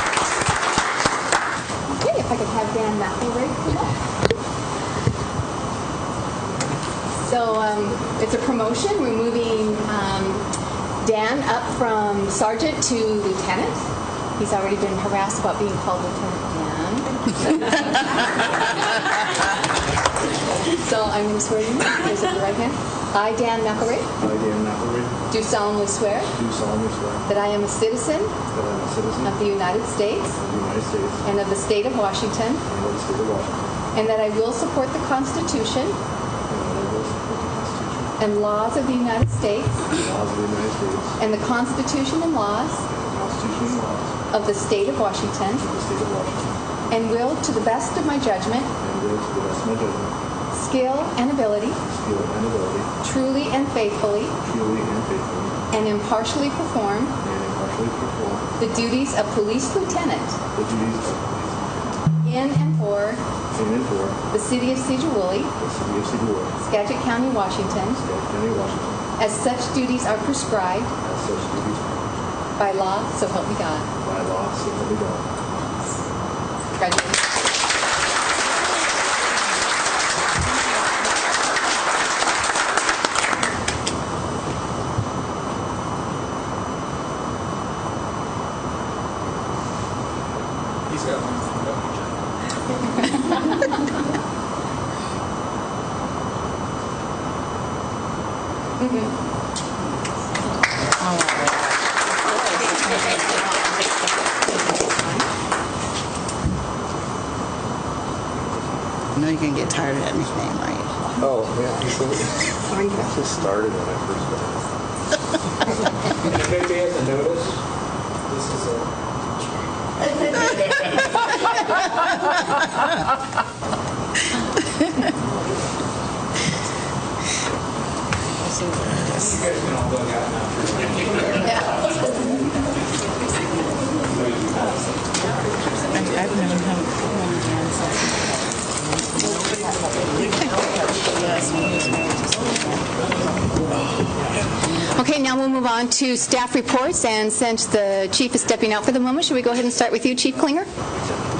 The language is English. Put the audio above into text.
Okay, if I could have Dan McElroy come up. So um, it's a promotion. We're moving um, Dan up from sergeant to lieutenant. He's already been harassed about being called Lieutenant Dan. So I'm going to swear you in. Raise up your right hand. I, Dan McElroy, I, Dan McElroy, do solemnly swear do solemnly swear that I am a citizen that I am a citizen of the United States of the United States and of the state of Washington, and of the state of Washington, and that I will support the Constitution And that I will support the and Constitution laws of the United States and laws of the United States and the Constitution and laws and the Constitution and laws of the state of Washington, of the state of Washington, and will, to the best of my judgment, and will to the best of my judgment, skill, and ability, skill, and ability, truly and faithfully, truly and faithfully, and impartially perform and impartially perform the duties of police lieutenant the duties of police lieutenant in and for in and for the city of Cedar Woolley, the city of Cedarwood, Skagit County, Washington, Scott County, Washington, as such duties are prescribed as such duties by law, so help me God. by law, so help me God. Congratulations. He's got one from Belgium. I know you're going to get tired of that nickname, right? Oh, yeah, absolutely. I just started when I first started. Maybe at the notice, this is a, you guys can all bug out now. I've I've known him for a long time. Okay, now we'll move on to staff reports, and since the chief is stepping out for the moment, should we go ahead and start with you, Chief Klinger?